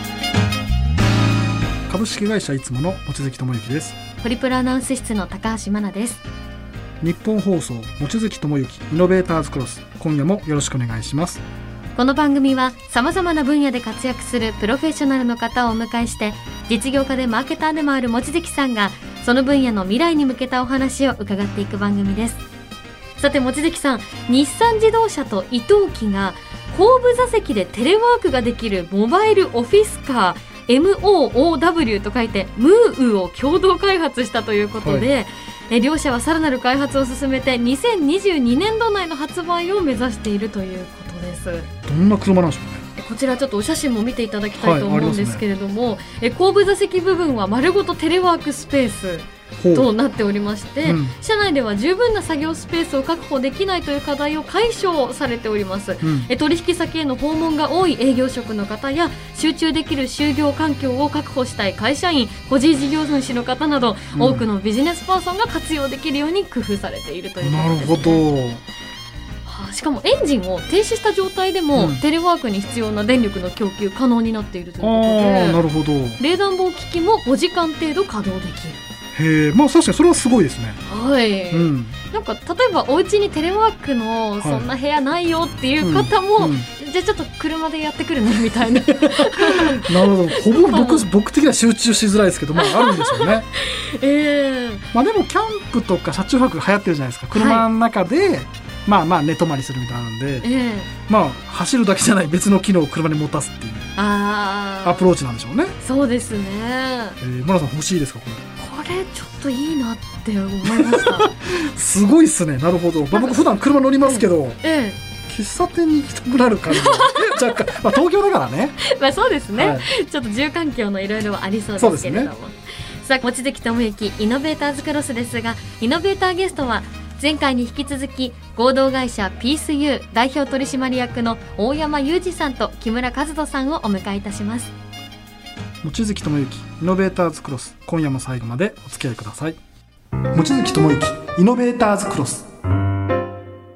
株式会社いつもの望月智之ですホリプロアナウンス室の高橋真奈です日本放送望月智之イノベーターズクロス今夜もよろしくお願いしますこの番組はさまざまな分野で活躍するプロフェッショナルの方をお迎えして実業家でマーケターでもある望月さんがその分野の未来に向けたお話を伺っていく番組ですさて望月さん日産自動車と伊藤機が後部座席でテレワークができるモバイルオフィスカー MOOW と書いてムーウを共同開発したということで、え両社はさらなる開発を進めて2022年度内の発売を目指しているということです。どんな車なんでしょうねこちらちょっとお写真も見ていただきたはいいと思ありうまんすねですけれども、え後部座席部分は丸ごとテレワークスペースほうとなっておりまして、うん社内では十分な作業スペースを確保できないという課題を解消されております。うんえ取引先への訪問が多い営業職の方や集中できる就業環境を確保したい会社員個人事業主の方など、うん多くのビジネスパーソンが活用できるように工夫されているというこなとるです、ほど、はあしかもエンジンを停止した状態でも、うんテレワークに必要な電力の供給可能になっているということああなでるほど冷暖房機器も5時間程度稼働できる。へえまあ確かにそれはすごいですねはい、うんなんか例えばお家にテレワークのそんな部屋ないよっていう方うも、んじゃあちょっと車でやってくるねみた いななるほどほぼ僕僕的には集中しづらいですけどまああるんでしょうねええまあでもキャンプとか車中泊流行ってるじゃないですか車の中で、まあまあ寝泊まりするみたいなので、ええまあ走るだけじゃない別の機能を車に持たすっていうああアプローチなんでしょうね、そうですねえー、村さん欲しいですかこれこれちょっといいなって思いました すごいっすねなるほど、まあ、僕普段車乗りますけどえ喫茶店に行きたくなる感じ 若干、まあ、東京だからねえまあそうですね、はいちょっと住環境のいろいろはありそうそうでですすけねれども、さあ望月智之イノベーターズクロスですがイノベーターゲストは前回に引き続き合同会社ピース U 代表取締役の大山裕二さんと木村和人さんをお迎えいたします望月智之イノベーターズクロス今夜も最後までお付き合いください望月智之イノベーターズクロス